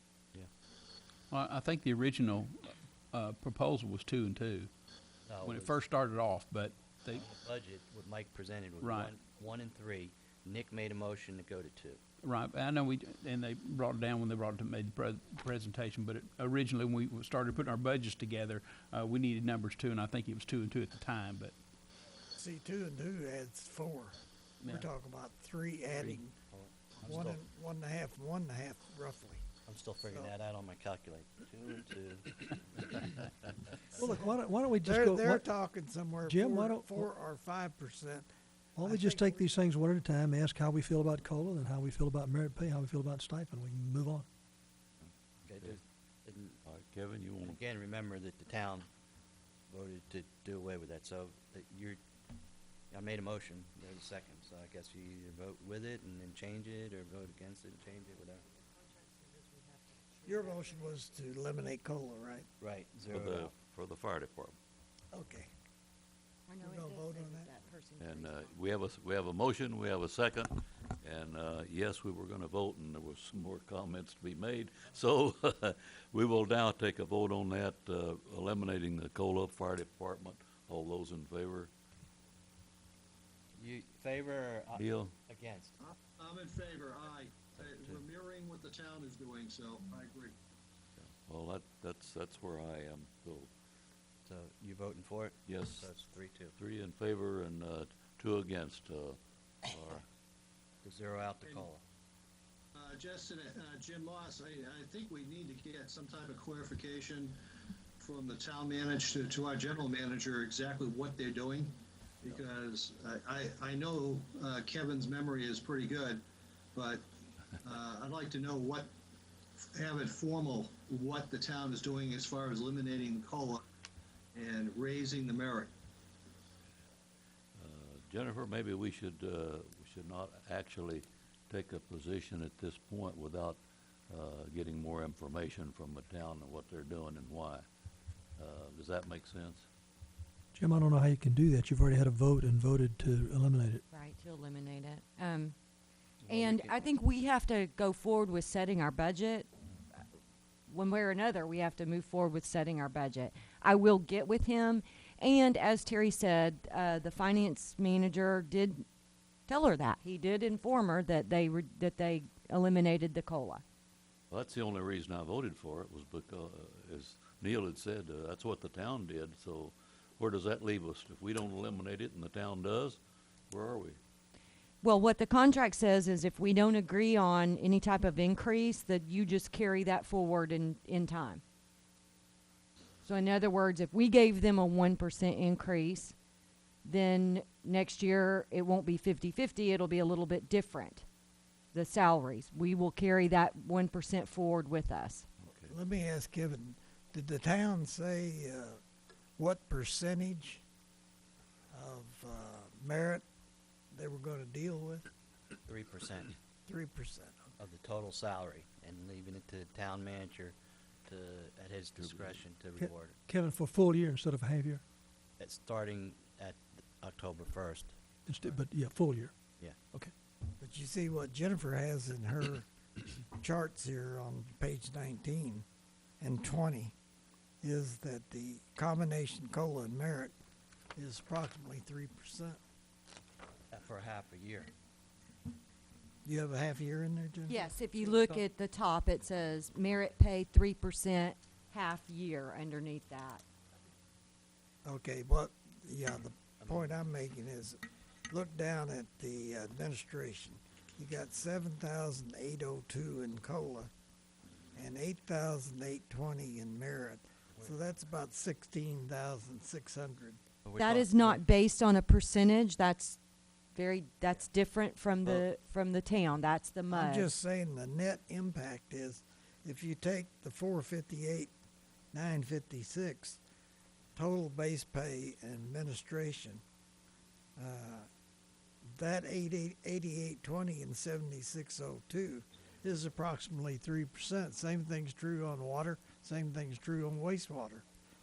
Well, I think the original uh, proposal was two and two, no, when it was- first started off, but they, the budget, what Mike presented was Right. one, one and three. Nick made a motion to go to two. right, I know we, and they brought it down when they brought it to made the pre- presentation, but it- originally, when we started putting our budgets together, uh, we needed numbers two, and I think it was two and two at the time, but, See, two and two adds four. We're Yeah. talking about three adding I'm one still, and, one and a half, one and a half roughly. I'm still figuring so- that out on my calculator. Two and two. Well, look, why don't, why don't we just They're, go, they're why talking somewhere Jim, why four, don't- four or five percent. why don't I we just think take these things one at a time, ask how we feel about COLA, then how we feel about merit pay, how we feel about stipend, we can move on. Okay, Okay. just- and All right, Uh, Kevin, you want to? Again, remember that the town voted to do away with that, so that you're, I made a motion, there's a second, so I guess you either vote with it and then change it, or vote against it and change it, whatever. Your motion was to eliminate COLA, right? Right, For zero it the, out. for the fire department. Okay. I know We're it gonna does vote say on that that? that person And agrees uh, on it. we have a, s- we have a motion, we have a second, and uh, yes, we were going to vote, and there was some more comments to be made. So we will now take a vote on that, uh, eliminating the COLA Fire Department. All those in favor? You favor or uh, Bill? against? I'm in favor, aye. Uh, We're mirroring what the town is doing, so I agree. Well, that, that's, that's where I am. So So you voting for it? Yes. So it's three, two. three in favor and uh, two against. uh, are- To zero out the COLA. Uh, Justin, uh, Jim Moss, I, I think we need to get some type of clarification from the town manager to, to our general manager exactly what they're doing. Because I, I, I know uh, Kevin's memory is pretty good, but, uh, I'd like to know what, have it formal, what the town is doing as far as eliminating COLA and raising the merit. Uh, Jennifer, maybe we should, uh, we should not actually take a position at this point without uh, getting more information from the town and what they're doing and why. Uh, Does that make sense? Jim, I don't know how you can do that, you've already had a vote and voted to eliminate it. Right, to eliminate it. Um, and I think we have to go forward with setting our budget. Uh, One way or another, we have to move forward with setting our budget. I will get with him. And as Terry said, uh, the finance manager did tell her that. He did inform her that they, re- that they eliminated the COLA. Well, that's the only reason I voted for it was because, uh, as Neil had said, uh, that's what the town did, so where does that leave us? If we don't eliminate it and the town does, where are we? Well, what the contract says is if we don't agree on any type of increase, that you just carry that forward in, in time. So in other words, if we gave them a one percent increase, then next year it won't be 50-50, it'll be a little bit different. The salaries, we will carry that one percent forward with us. Okay. Let me ask Kevin, did the town say, uh, what percentage of, uh, merit they were gonna deal with? Three percent Three percent. of the total salary, and leaving it to the town manager to, at his discretion to Ke- reward it. Kevin, for a full year instead of a half year, That's starting at October first, instead, but yeah, full year, yeah. okay. But you see what Jennifer has in her charts here on page nineteen and twenty is that the combination COLA and merit is approximately three percent. Uh, For half a year. You have a half year in there, Jennifer? Yes, if you look at the top, it says merit pay three percent half year underneath that. Okay, but, yeah, the point I'm making is, look down at the administration. You got seven thousand eight oh two in COLA and eight thousand eight twenty in merit. So that's about sixteen thousand six hundred. But we're That talk- is not based on a percentage, that's very, that's different from the, from the town, that's the I'm MUD. just saying the net impact is, if you take the four fifty-eight, nine fifty-six, total base pay and administration, uh, that eight eight, eighty-eight twenty and seventy-six oh two is approximately three percent. Same thing's true on water, same thing's true on wastewater.